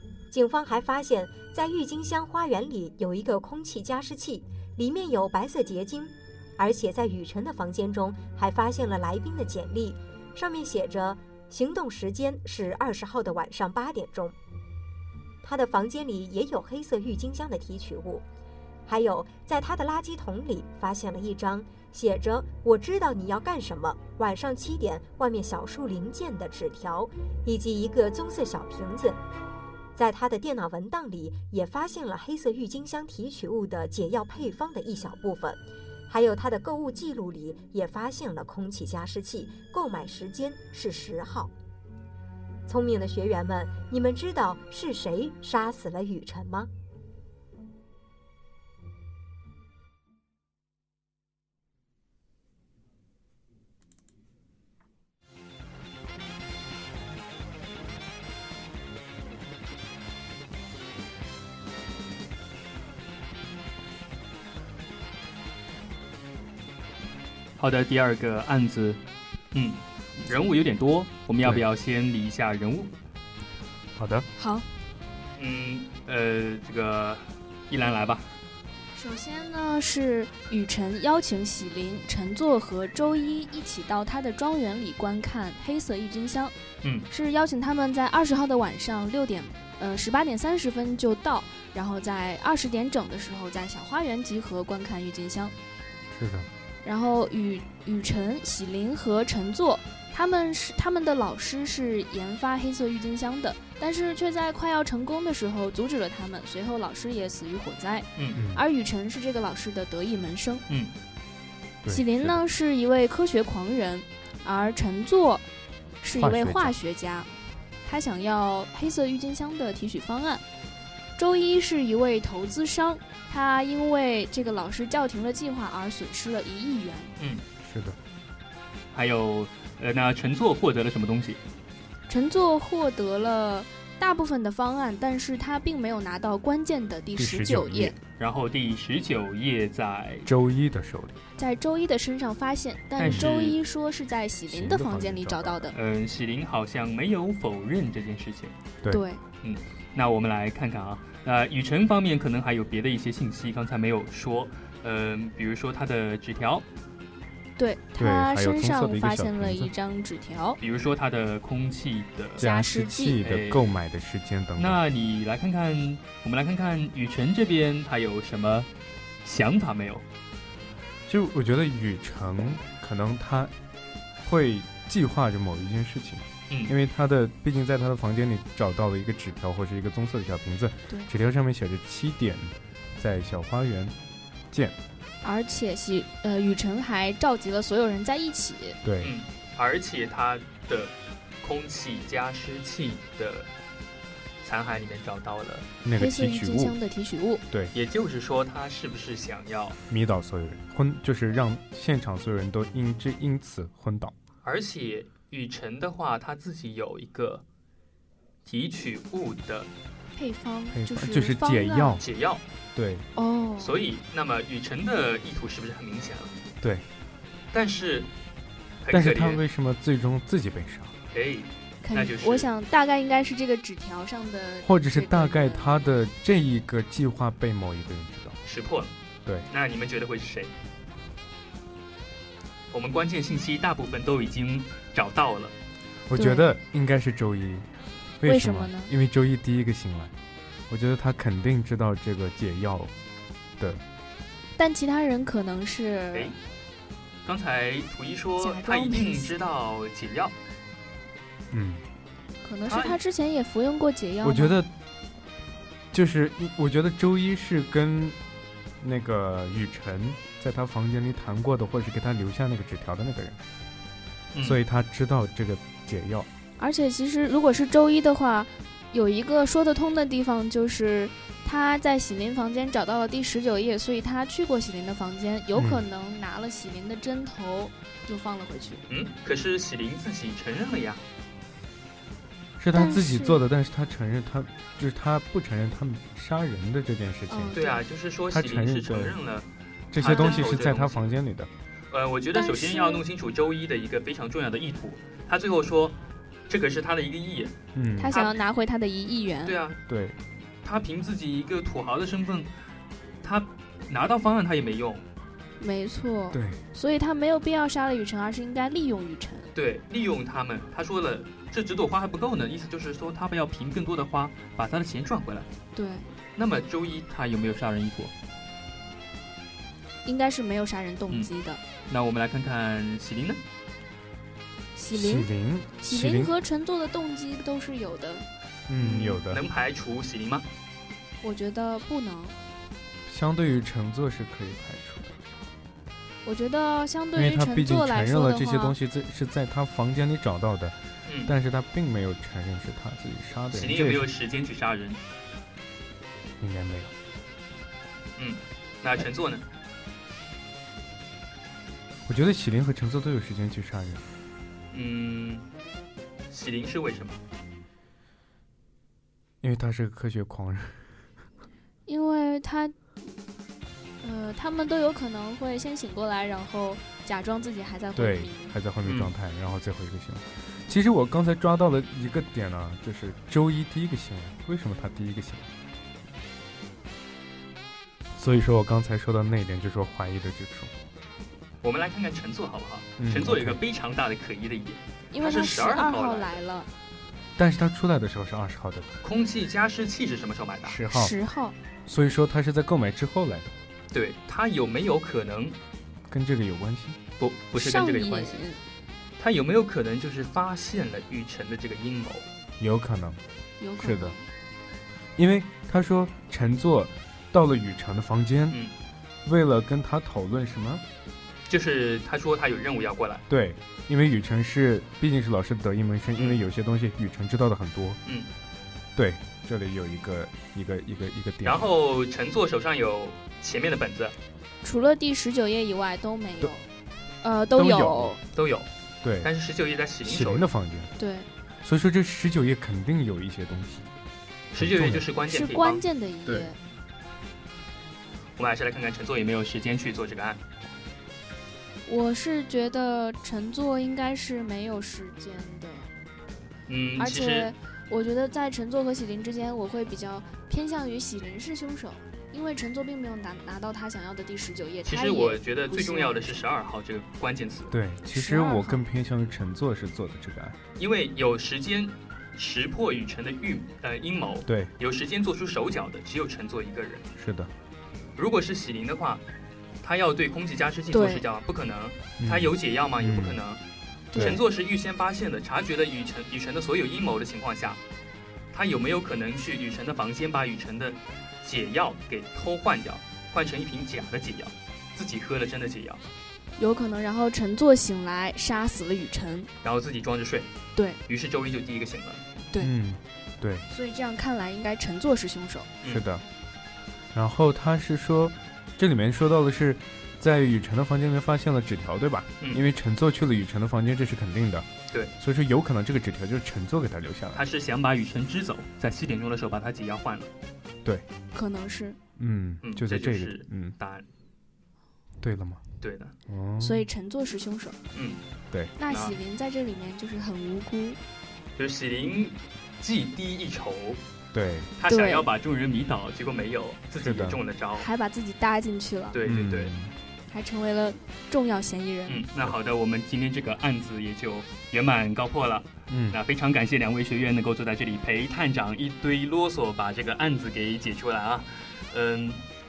警方还发现，在郁金香花园里有一个空气加湿器，里面有白色结晶，而且在雨辰的房间中还发现了来宾的简历，上面写着行动时间是二十号的晚上八点钟。他的房间里也有黑色郁金香的提取物，还有在他的垃圾桶里发现了一张写着“我知道你要干什么，晚上七点外面小树林见”的纸条，以及一个棕色小瓶子。在他的电脑文档里也发现了黑色郁金香提取物的解药配方的一小部分，还有他的购物记录里也发现了空气加湿器，购买时间是十号。聪明的学员们，你们知道是谁杀死了雨辰吗？好的，第二个案子，嗯，人物有点多，我们要不对要先理一下人物？好的，好，嗯，呃，这个一兰来吧。首先呢是雨辰邀请喜林、陈作和周一一起到他的庄园里观看黑色郁金香。嗯，是邀请他们在二十号的晚上六点，呃十八点三十分就到，然后在二十点整的时候在小花园集合观看郁金香。是的，然后雨雨辰、喜林和陈作，他们是他们的老师是研发黑色郁金香的，但是却在快要成功的时候阻止了他们，随后老师也死于火灾，嗯嗯，而雨辰是这个老师的得意门生。嗯，对喜林？呢是一位科学狂人，而陈作是一位化学家，他想要黑色郁金香的提取方案。周一是一位投资商，他因为这个老师叫停了计划而损失了一亿元。是的，还有，呃，那陈作获得了什么东西？陈作获得了大部分的方案，但是他并没有拿到关键的第第十九九页，然后第十九页在周一的手里，在周一的身上发现，但但是周一说是在喜林的房间里找到的。嗯，喜林好像没有否认这件事情。对对，那我们来看看啊，那雨辰方面可能还有别的一些信息，刚才没有说。嗯、比如说他的纸条，对对还他有身棕色的上一个发小现瓶了子一张纸条。比如说他的空气的。加湿湿器器哎的购买的时间等等。那你来看看，我们来看看雨辰这边他有什么想法没有？就我觉得雨辰可能他会计划着某一件事情，嗯因为他的毕竟在他的房间里找到了一个纸条或是一个棕色的小瓶子对，纸条上面写着七点，在小花园见。而且喜呃雨辰还召集了所有人在一起，对，嗯，而且它的空气加湿器的残骸里面找到了，那个黑色提郁取金物香的提取物，也就是说，他是不是想要？迷倒所有人，昏就是让现场所有人都因之因此昏倒。而且雨辰的话，他自己有一个提取物的配方配就方是就是方解案药，解药，对，哦，所以那么雨辰的意图是不是很明显了？对，但是很但可是他怜，为什么最终自己被杀，哎，肯那定就是我想大概应该是这个纸条上的， 或者是大概他的这一个计划被某一个人知道？识破了。对，那你们觉得会是谁？我们关键信息大部分都已经找到了，我对觉得应该是周一，为什什么呢因为周一第一个醒来，我觉得他肯定知道这个解药的，但其他人可能是哎刚才图一说假装他一定没事知道解药，嗯，可能是他他之前也服用过解药吗，我觉得就是一我觉得周一是跟那个雨辰在他房间里谈过的，或者是给他留下那个纸条的那个人，嗯所以他知道这个解药。而且其实如果是周一的话，有一个说得通的地方就是他在喜林房间找到了第十九页，所以他去过喜林的房间，有可嗯能拿了喜林的针头就放了回去。嗯，可是喜林自己承认了呀，是他但自己是做的，但是他承认他就是他不承认他们杀人的这件事情，嗯对啊，就是说喜他林是承承认认了。这他些东西认为是这在东他西房间里的。呃，我觉得但首先要是弄清楚周一的一个非常重要的意图，他最后说这个是他的一个意义，嗯，他想哦要拿回他的一亿元。对啊，对，他凭自己一个土豪的身份，他拿到方案他也没用，没错。对，所以他没有必要杀了雨辰，而是应该利用雨辰。对，利用他们。他说了，这几朵花还不够呢，意思就是说他们要凭更多的花把他的钱赚回来。对，那么周一他有没有杀人意图？应该是没有杀人动嗯机的。那我们来看看喜林呢？喜喜林，灵，喜林和陈作的动机都是有的，嗯有的，能排除喜林吗？我觉得不能。相对于乘坐是可以排除的，我觉得相因对为于他毕陈竟作承来认说了的这些话东，西在是在他房间里找到的，嗯，但是他并没有承认是他自己杀的喜人，林有这没也有是时间去杀人？应该没有。那陈作呢？我觉得喜灵和乘坐都有时间去杀人，嗯，喜林是为什么？因为他是个科学狂人。因为他，呃，他们都有可能会先醒过来，然后假装自己还在昏对迷。，还在昏迷嗯状态，然后最后一个行为。其实我刚才抓到了一个点呢、就是周一第一个行为，为什么他第一个行为？所以说我刚才说的那一点就是我怀疑的之处。我们来看看陈作好不好？嗯陈作有一个 OK 非常大的可疑的一点，因为他他是十12二号号来来了，但是他出来的时候是二十号的空气加湿器是什么时候买的？十号，十号，所以说他是在购买之后来的，对，他有没有可能跟这个有关系。不不是跟上这个有瘾，关系？他有没有可能就是发现了玉成的这个阴谋？有可能，有可是能。的因为他说陈坐到了雨辰的房间，嗯为了跟他讨论什么？就是他说他有任务要过来，对，因为雨辰是毕竟是老师得意门生，因为嗯有些东西雨辰知道的很多。嗯，对，这里有一个一个一个一个点。然后陈作手上有前面的本子除了第十九页以外都没都有，呃，都有有，都有，对，但是十九页在喜林喜手灵里，的房间，对，所以说这十九页肯定有一些东西。十九页就是关键是配关方。键的一对页。我们还是来看看陈作有没有时间去做这个案。我是觉得乘坐应该是没有时间的，嗯，而其实且我觉得在陈作和喜林之间，我会比较偏向于喜林是凶手，因为陈作并没有拿拿到他想要的第十九页，其他实也我觉得最重要的不是行十二号这个关键词，对，其实12号我更偏向于陈坐是做的这个案。因为有时间识破雨辰的预呃阴谋，对，有时间做出手脚的只有陈作一个人。是的，如果是喜灵的话，他要对空气加湿器做对手脚，不可能。嗯他有解药吗？也不嗯可能。对陈作是预先发现的，察觉了雨辰雨辰的所有阴谋的情况下，他有没有可能去雨辰的房间把雨辰的解药给偷换掉，换成一瓶假的解药，自己喝了真的解药，有可能。然后陈作醒来，杀死了雨辰。然后自己装着睡？对，于是周一就第一个醒了。对嗯，对，所以这样看来，应该陈作是凶手。嗯是的。然后他是说，这里面说到的是，在雨辰的房间里面发现了纸条，对吧？嗯因为陈作去了雨辰的房间，这是肯定的。对，所以说有可能这个纸条就是陈作给他留下来的。他是想把雨辰支走，在七点钟的时候把他解药换了。可能是，嗯嗯，就在这这就里。是嗯，答案对了吗？对的，哦，所以陈作是凶手。嗯，对。那喜林在这里面就是很无辜，就是喜林技低一筹，对，他想对要把众人迷倒，结果没有，自己是的也中了招。还把自己搭进去了，对对对，嗯还成为了重要嫌疑人。嗯，那好的，我们今天这个案子也就圆满告破了。嗯，那非常感谢两位学员能够坐在这里陪探长一堆啰嗦，把这个案子给解出来啊。嗯，